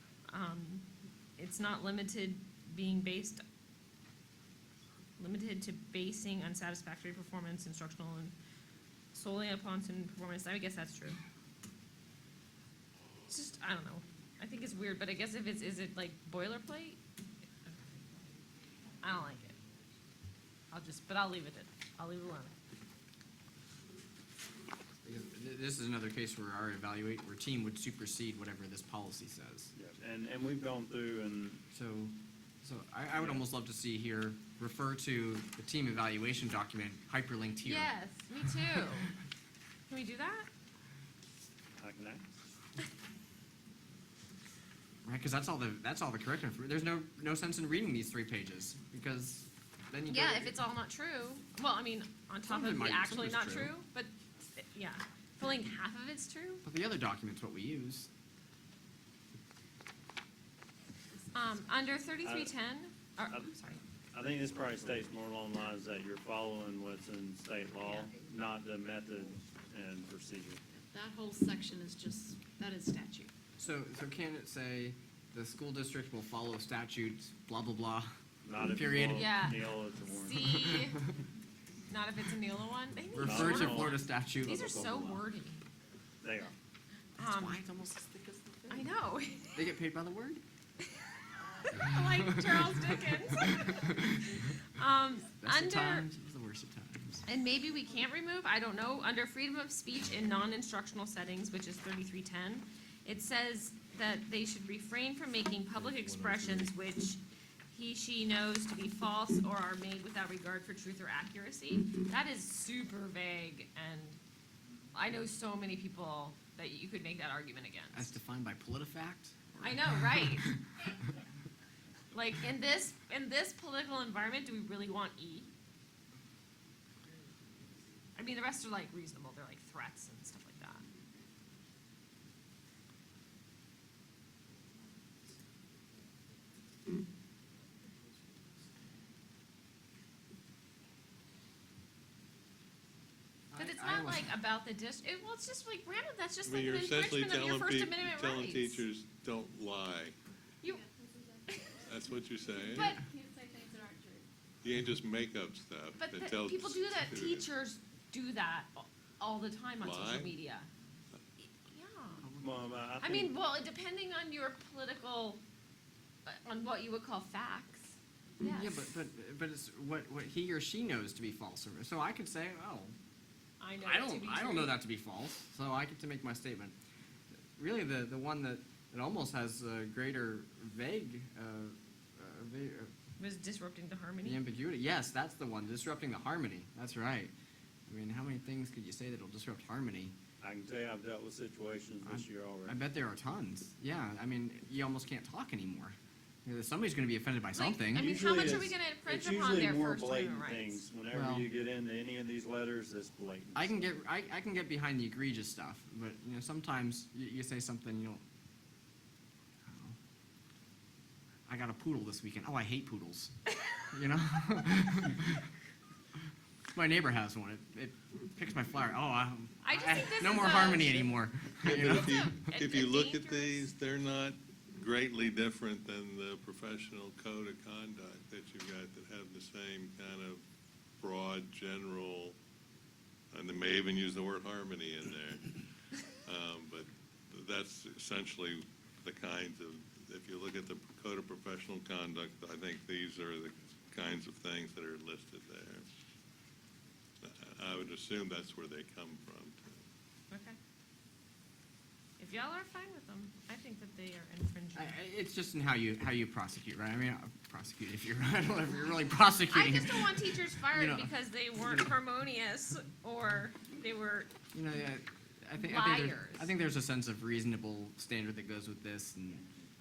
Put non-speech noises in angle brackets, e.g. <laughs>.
Um, it's not limited being based, limited to basing unsatisfactory performance instructional and solely upon student performance, I guess that's true. It's just, I don't know, I think it's weird, but I guess if it's, is it like boilerplate? I don't like it. I'll just, but I'll leave it, at- I'll leave it alone. Because th- This is another case where our evaluate, where team would supersede whatever this policy says. And, and we've gone through and, So, so I, I would almost love to see here, refer to the team evaluation document hyperlinked here. Yes, me <laughs> too. Can we do that? I can act. Right, because that's all the, that's all the correct information. There's no, no sense in reading these three pages, because then you go. Yeah, if it's all not true, well, I mean, on top Some of it of the might- some actually is not true. true, but, it- yeah, filling half of it's true. But the other document's what we use. Um, under thirty-three ten, or, Uh, I- I'm sorry, I think this probably states more along the lines that you're following what's in state law, not the method and procedure. That whole section is just, that is statute. So, so can it say, the school district will follow statutes, blah, blah, blah? Not if you Period. follow Yeah. Neola to <laughs> Warren. C, not if it's a Neola one, they need Refer to shorter ones. Florida statute. These are blah, blah, so blah, blah. wordy. They are. That's Um, why it's almost as thick as the thing. I know, <laughs> They get paid by the word? like Charles <laughs> Dickens. Um, Best under. of times, it's the worst of times. And maybe we can't remove, I don't know, under freedom of speech in non-instructional settings, which is thirty-three ten, it says that they should refrain from making public expressions which he, she knows to be false or are made without regard for truth or accuracy. That is super vague, and I know so many people that you could make that argument As against. defined by PolitiFact? or- I know, <laughs> right? Like, in this, in this political environment, do we really want E? I mean, the rest are like reasonable, they're like threats and stuff like that. But I- it's I not was- like about the dis, it, well, it's just like random, that's just I mean, like an you're essentially infringement of your telling First people, Amendment rights. telling teachers, don't lie. <laughs> You, That's what you're saying. but Can't say things that aren't true. You ain't just make up stuff But and the- tell. people do that. students. Teachers do that a- all the time on Lie? social media. Uh, Yeah. Well, but I I think- mean, well, depending on your political, uh, on what you would call facts. Yes. Yeah, but, but, but it's what, what he or she knows to be false. or- So I could say, oh, I know. I that to don't, be I don't true. know that to be false, so I get to make my statement. Really, the, the one that, that almost has a greater vague, uh, uh, va- uh, Was disrupting the the harmony. ambiguity, yes, that's the one, disrupting the harmony, that's right. I mean, how many things could you say that'll disrupt harmony? I can tell you I've dealt with situations this year I already. bet there are tons, yeah, I mean, you almost can't talk anymore. You know, Somebody's gonna be offended by something. I mean, how Usually much are we it's- gonna infringe it's upon usually their more First Amendment blatant rights? things. Whenever Well- you get into any of these letters, it's blatant. I can get I, I can get behind the egregious stuff, but you know sometimes you, you say something you don't. I don't know. I got a poodle this weekend. Oh, I hate poodles. you know. <laughs> my neighbor has one. It, it picks my flower. Oh, I, I just think this no is more a- harmony anymore. Yeah, you but know? if you, It's if a you look at dangerous- these, they're not greatly different than the professional code of conduct that you've got that have the same kind of broad, general, and they may even use the word harmony in there. Um, But that's essentially the kinds of, if you look at the code of professional conduct, I think these are the kinds of things that are listed there. I- I would assume that's where they come from. too. Okay. If y'all are fine with them, I think that they are infringing. I, I- it's just in how you how you prosecute, right? I mean, uh, prosecute if you're <laughs> I don't know if you're really prosecuting. I just don't want teachers fired know. because they weren't harmonious or they were You know, yeah, I think, I think, there- I Liars. think there's a sense of reasonable standard that goes with this and